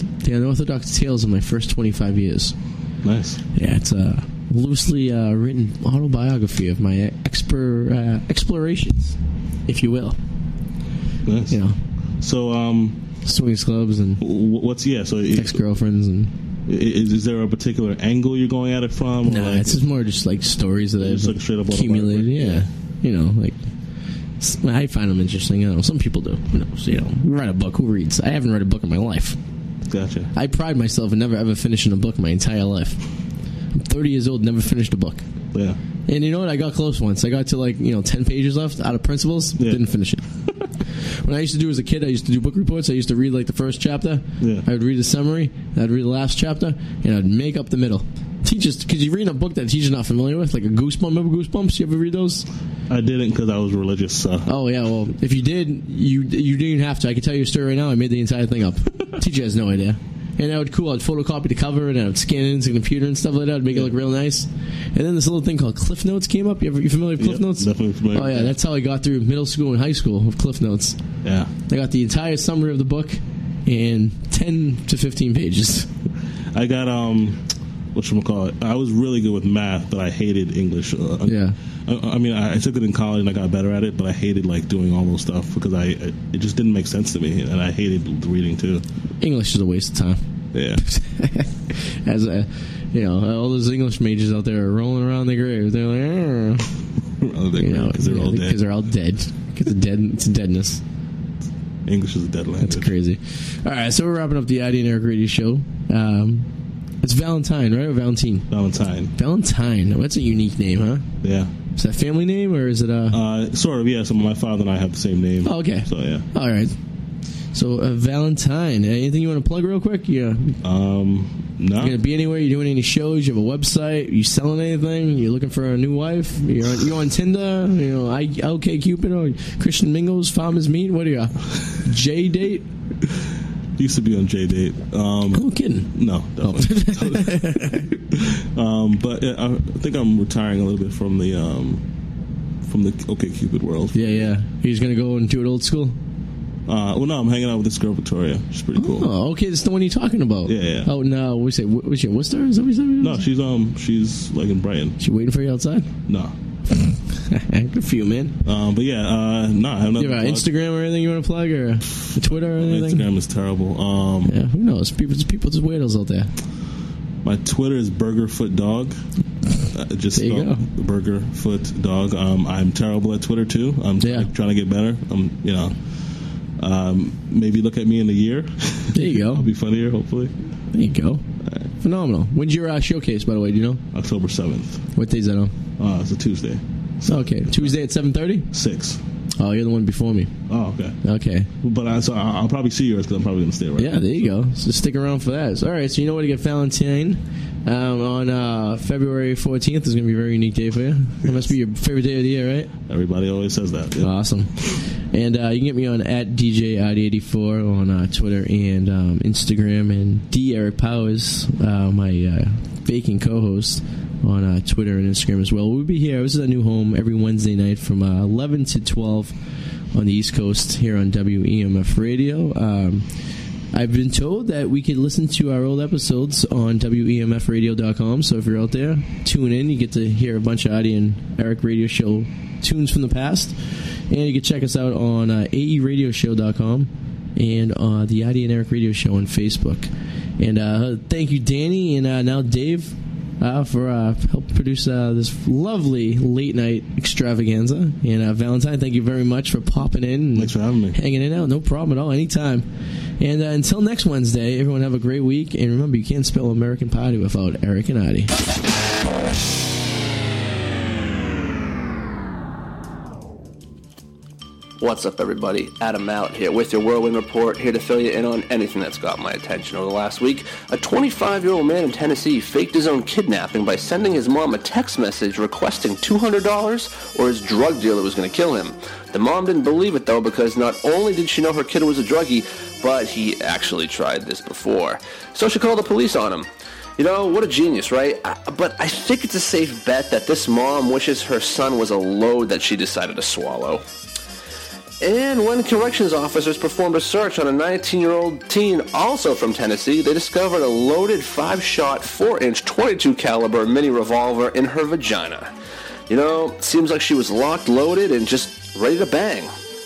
The Unorthodox Tales of My First 25 Years. Nice. Yeah, it's a loosely uh, written autobiography of my exper, uh, explorations, if you will. Nice. You know, So um, swingers clubs and wh- what's yeah? So ex is, girlfriends and is, is there a particular angle you're going at it from? or nah, like- it's just more just like stories that I've Just like straight up accumulated. autobiography. Yeah, you know, like s- I find them interesting. You know, some people do. Who knows? You know, you write a book. Who reads? I haven't read a book in my life. gotcha. I pride myself in never ever finishing a book my entire life. I'm 30 years old, never finished a book. Yeah. And you know what? I got close once. I got to like you know ten pages left out of principles. Yeah. Didn't finish it. When I used to do as a kid, I used to do book reports. I used to read like the first chapter. Yeah. I would read a summary. I'd read the last chapter, and I'd make up the middle. Teachers, because you're reading a book that a teacher's not familiar with, like a Goosebump. Remember Goosebumps? You ever read those? I didn't because I was religious. So. Oh yeah. Well, if you did, you you didn't even have to. I can tell you a story right now. I made the entire thing up. Teacher has no idea. And I would cool. I'd photocopy the cover and I would scan it into the computer and stuff like that. I'd make it look real nice. And then this little thing called Cliff Notes came up. You ever you familiar with Cliff Yeah, Notes? definitely familiar. Oh yeah, that's how I got through middle school and high school with Cliff Notes. Yeah. I got the entire summary of the book in ten to fifteen pages. I got um, what call it? I was really good with math, but I hated English. Uh, Yeah. I, I mean, I, I took it in college and I got better at it, but I hated like doing all those stuff because I it just didn't make sense to me, and I hated the reading too. English is a waste of time. Yeah. As a, you know, all those English majors out there are rolling around the grave. They're like, "Arr." Because you know, they're all dead. Because they're all dead. 'Cause the dead. It's deadness. English is a dead language. It's crazy. All right, so we're wrapping up the ID and Eric Radio Show. Um, it's Valentine, right? Or Valentine? Valentine. Valentine. Now, That's a unique name, huh? Yeah. Is that family name or is it a? Uh, sort of. Yeah. So my father and I have the same name. Oh, okay. So yeah. All right. So uh, Valentine. Anything you want to plug real quick? Yeah. Um. No. You gonna be anywhere? You doing any shows? You have a website? You selling anything? You looking for a new wife? You're on, you on Tinder? You know, I OK Cupid or Christian Mingles, Farmers Meat? What are you? J date? Used to be on J date. Um. No kidding. No, definitely. um, but uh, I think I'm retiring a little bit from the um, from the OK Cupid world. Yeah, yeah. He's gonna go and do it old school. Uh, well, no, I'm hanging out with this girl Victoria. She's pretty cool. Oh, okay. That's the one you're talking about. Yeah, yeah. Oh no, we say what's your Worcester? Is that what you said? No, she's um, she's like in Brighton. She waiting for you outside. No, Good for you, man. um, but yeah, uh, no, I have You have nothing. to an plug. Instagram or anything you want to plug, or a Twitter or anything? Instagram is terrible. Um, Yeah, who knows? People, people just weirdos out there. My Twitter is Burgerfoot Dog. Uh, just There you spelled Burgerfoot Dog. Um, I'm terrible at Twitter too. I'm Yeah. try- trying to get better. I'm, you know, um, maybe look at me in a year. There you go. I'll be funnier, hopefully. There you go. Phenomenal. When's your uh, showcase, by the way? Do you know October seventh. what day's that on? Uh, it's a Tuesday. Okay, Tuesday at seven thirty. Six. Oh, you're the one before me. Oh, okay. Okay. But I, so I- I'll probably see yours because I'm probably gonna stay right. Yeah, there you go. So stick around for that. So, all right, so you know where to get Valentine um, on uh, February 14th. is going to be a very unique day for you. That must be your favorite day of the year, right? Everybody always says that. Yeah. Awesome. And uh, you can get me on at DJID84 on uh, Twitter and um, Instagram, and D Eric Powers, uh, my uh, baking co-host, on uh, Twitter and Instagram as well. We'll be here. This is our new home every Wednesday night from uh, 11 to 12 on the East Coast here on WEMF Radio. Um, I've been told that we could listen to our old episodes on E WEMFradio.com. So if you're out there, tune in. You get to hear a bunch of Adi and Eric radio show tunes from the past. And you can check us out on uh, aeradioshow.com and uh, the Adi and Eric radio show on Facebook. And uh, thank you, Danny, and uh, now Dave. Uh, for uh, help produce uh, this lovely late night extravaganza and uh, Valentine, thank you very much for popping in. Thanks for having me. Hanging it out, no problem at all, anytime. And uh, until next Wednesday, everyone have a great week. And remember, you can't spell American Party without Eric and Adi. What's up, everybody? Adam out here with your Whirlwind Report, here to fill you in on anything that's got my attention over the last week. A 25 year old man in Tennessee faked his own kidnapping by sending his mom a text message requesting $200 or his drug dealer was going to kill him. The mom didn't believe it, though, because not only did she know her kid was a druggie, but he actually tried this before. So she called the police on him. You know, what a genius, right? I, but I think it's a safe bet that this mom wishes her son was a load that she decided to swallow. And when corrections officers performed a search on a 19 year old teen also from Tennessee, they discovered a loaded 5 shot 4 inch 22 caliber mini revolver in her vagina. You know, seems like she was locked, loaded, and just ready to bang.